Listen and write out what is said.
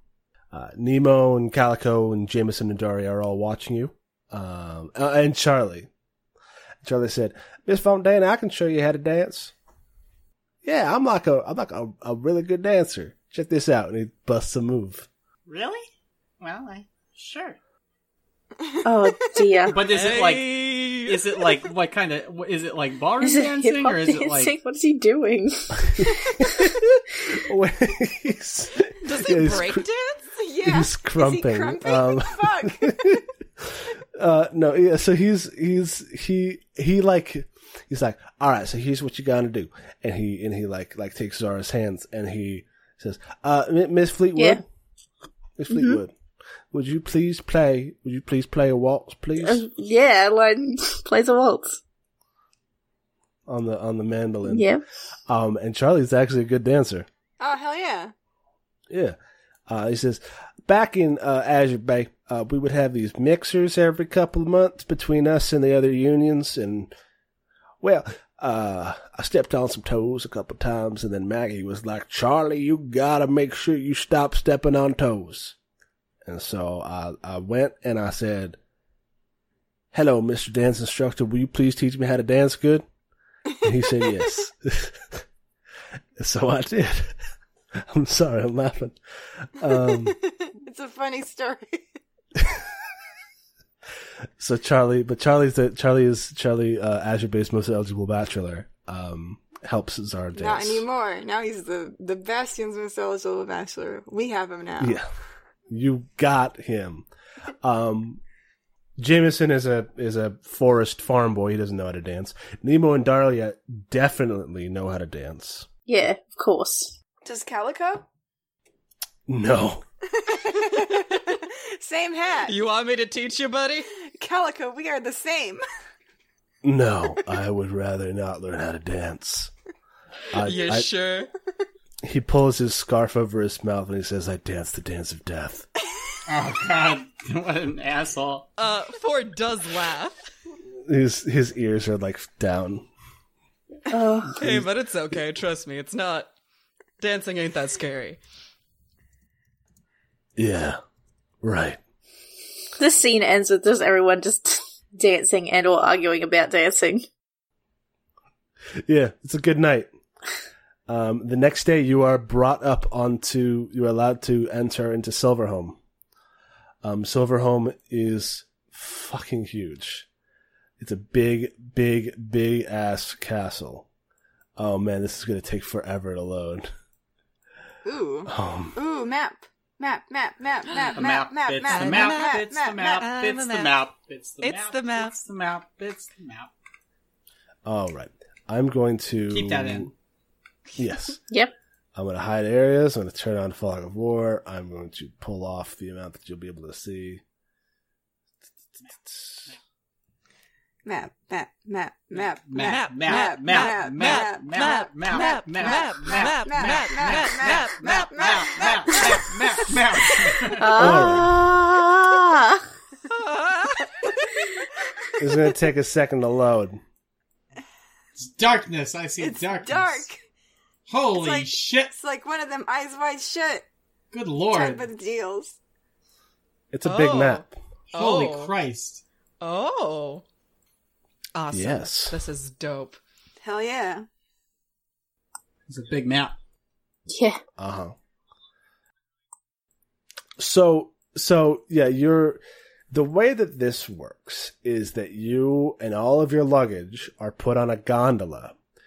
uh, Nemo and Calico and Jameson and Daria are all watching you. Um, uh, and Charlie. Charlie said, Miss Fontaine, I can show you how to dance. Yeah, I'm like a, I'm like a, a really good dancer. Check this out. And he busts a move. Really? Well, I sure. oh dear. But is it like Hey. is it like what kind of is it like ballroom Is it hip dancing hop or is dancing? it like What is he doing? Does he Does he break dance? Yeah, He's crumping. Is he crumping? Um, Fuck. uh no yeah so he's he's he he like he's like all right so here's what you gotta do and he and he like like takes zara's hands and he says uh M- miss fleetwood Yeah. miss fleetwood would you please play would you please play a waltz please Uh, yeah, like plays a waltz. on the on the mandolin Yeah. um and charlie's actually a good dancer Oh hell yeah! Yeah. Uh, he says, back in uh, Azure Bay, uh, we would have these mixers every couple of months between us and the other unions. And, well, uh, I stepped on some toes a couple of times, and then Maggie was like, Charlie, you gotta make sure you stop stepping on toes. And so I, I went and I said, Hello, Mr. Dance Instructor, will you please teach me how to dance good? And he said, Yes. so I did. I'm sorry, I'm laughing. Um, it's a funny story. so Charlie, but Charlie's the Charlie is Charlie uh, Azure based most eligible bachelor. Um, helps Zara dance. Not anymore. Now he's the the Bastion's most eligible bachelor. We have him now. Yeah, you got him. Um, Jameson is a is a forest farm boy. He doesn't know how to dance. Nemo and Daria definitely know how to dance. Yeah, of course. Does Calico? No, same hat. You want me to teach you, buddy? Calico, we are the same. no, I would rather not learn how to dance. I, you I- sure? he pulls his scarf over his mouth and he says, "I dance the dance of death." oh god, what an asshole. Uh, Ford does laugh. his his ears are like down. Oh, Hey, but it's okay. Trust me, it's not. Dancing ain't that scary. Yeah, right. this scene ends with just everyone just dancing and or arguing about dancing. Yeah, it's a good night. Um, the next day, you are brought up onto. You are allowed to enter into Silverhome. Um, Silverhome is fucking huge. It's a big, big, big ass castle. Oh man, this is gonna take forever to load. Ooh. Um, Ooh, map. map, map, map, map, A map, map, map, it's map, the map, it's the map, map, it's the map. map, it's the It's map, the map. it's the map, it's the map. All right. I'm going to Keep that in. Yes. Yep. I'm going to hide areas. I'm going to turn on fog of war. I'm going to pull off the amount that you'll be able to see. map, map, map, map, map, Map, map, map, map, map, map, map, map, map, map, map, map, map, map, map, map, map, map. Ah. It's going to take a second to load. It's darkness. I see It's darkness. dark. It's Holy like- shit. It's like one of them eyes wide shut Good type of lord. deals. It's a big Oh. map. Holy Oh. Christ. Oh. Awesome. Yes. This is dope. Hell yeah. It's a big map. yeah. Uh huh. So, so yeah, you're the way that this works is that you and all of your luggage are put on a gondola